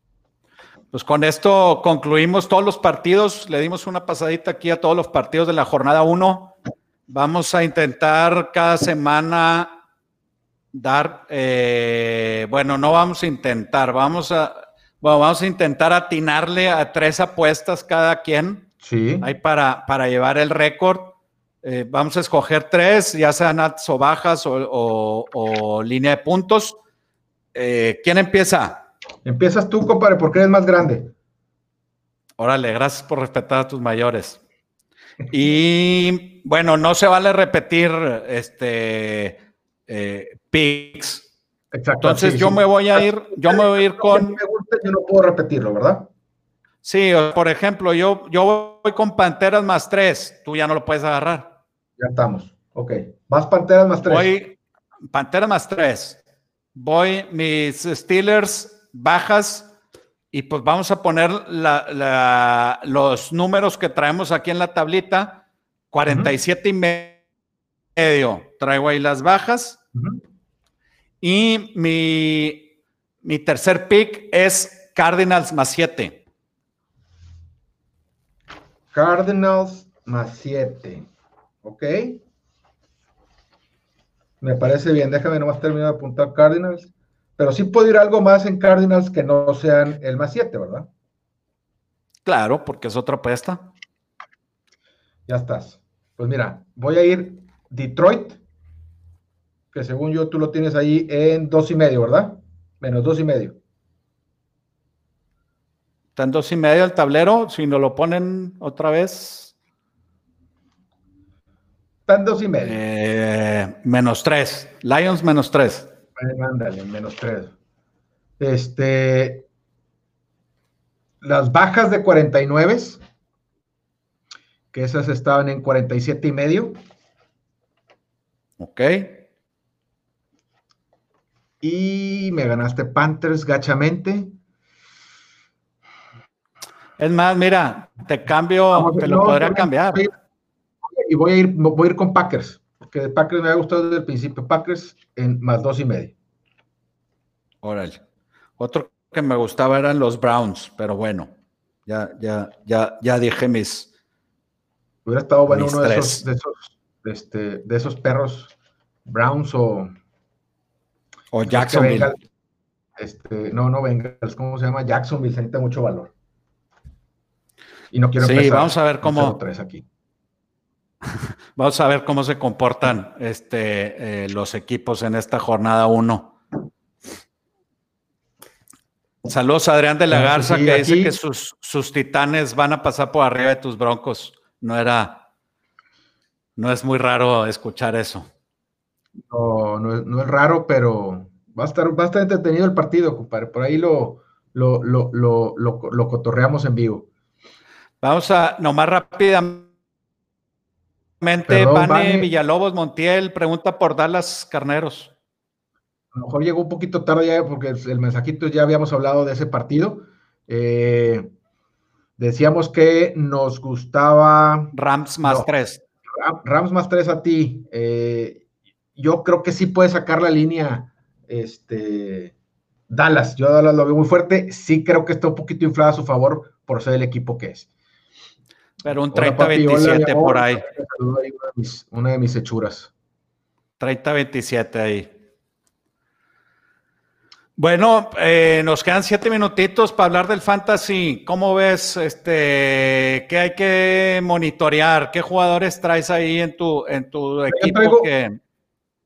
Pues con esto concluimos todos los partidos. Le dimos una pasadita aquí a todos los partidos de la jornada 1. Vamos a intentar cada semana dar, eh, bueno, no vamos a intentar, vamos a, bueno, vamos a intentar atinarle a tres apuestas cada quien. Sí. Ahí para, para llevar el récord. Eh, vamos a escoger tres, ya sean altas o bajas o, línea de puntos. Eh, ¿Quién empieza? Empiezas tú, compadre, porque eres más grande. Órale, gracias por respetar a tus mayores. Y bueno, no se vale repetir este eh, picks. Exacto. Entonces yo me voy a ir, yo me voy a ir con. Me gusta, yo no puedo repetirlo, ¿verdad? Sí, por ejemplo, yo, yo voy con Panteras más tres, tú ya no lo puedes agarrar. Ya estamos. Ok. Más Panteras más tres. Voy Panteras más tres. Voy mis Steelers bajas y pues vamos a poner los números que traemos aquí en la tablita. 47 y medio. Traigo ahí las bajas. Y mi, mi tercer pick es Cardinals más 7. Cardinals más 7. Ok. Me parece bien. Déjame nomás terminar de apuntar Cardinals. Pero sí puedo ir algo más en Cardinals que no sean el más 7, ¿verdad? Claro, porque es otra apuesta. Ya estás. Pues mira, voy a ir Detroit, que según yo tú lo tienes ahí en dos y medio, ¿verdad? Menos dos y medio. Está en dos y medio el tablero. Si no lo ponen otra vez, están dos y medio. Eh, menos tres. Lions menos tres. Ándale, menos tres. Este. Las bajas de 49, que esas estaban en 47 y medio. Ok. Y me ganaste Panthers gachamente. Es más, mira, te cambio, te lo podría cambiar y voy a ir, voy a ir con Packers, porque Packers me ha gustado desde el principio. Packers en más dos y medio. Órale. Otro que me gustaba eran los Browns, pero bueno, ya, ya, ya, ya dije mis. Hubiera estado bueno uno de esos, de esos, este, de esos perros Browns o. O Jacksonville. este, no, no venga, ¿cómo se llama? Jacksonville, necesita mucho valor. Y no quiero Sí, vamos a ver cómo. Tres aquí. Vamos a ver cómo se comportan este, eh, los equipos en esta jornada 1. Saludos a Adrián de la Garza, que dice que sus, sus, titanes van a pasar por arriba de tus broncos. No era, no es muy raro escuchar eso. No, no es, raro, pero va a estar, bastante entretenido el partido, compadre. Por ahí lo, lo, lo, lo cotorreamos en vivo. Vamos a, nomás rápidamente Vane, Villalobos Montiel pregunta por Dallas Carneros. A lo mejor llegó un poquito tarde ya porque el mensajito ya habíamos hablado de ese partido. Eh, decíamos que nos gustaba. Rams más tres. Rams más tres a ti. Eh, yo creo que sí puede sacar la línea este, Dallas. Yo Dallas lo veo muy fuerte. Sí creo que está un poquito inflada a su favor por ser el equipo que es. Pero un 30-27 por ahí. Una de, mis, hechuras. 30-27 ahí. Bueno, eh, nos quedan siete minutitos para hablar del fantasy. ¿Cómo ves? Este, ¿qué hay que monitorear? ¿Qué jugadores traes ahí en tu, en tu equipo?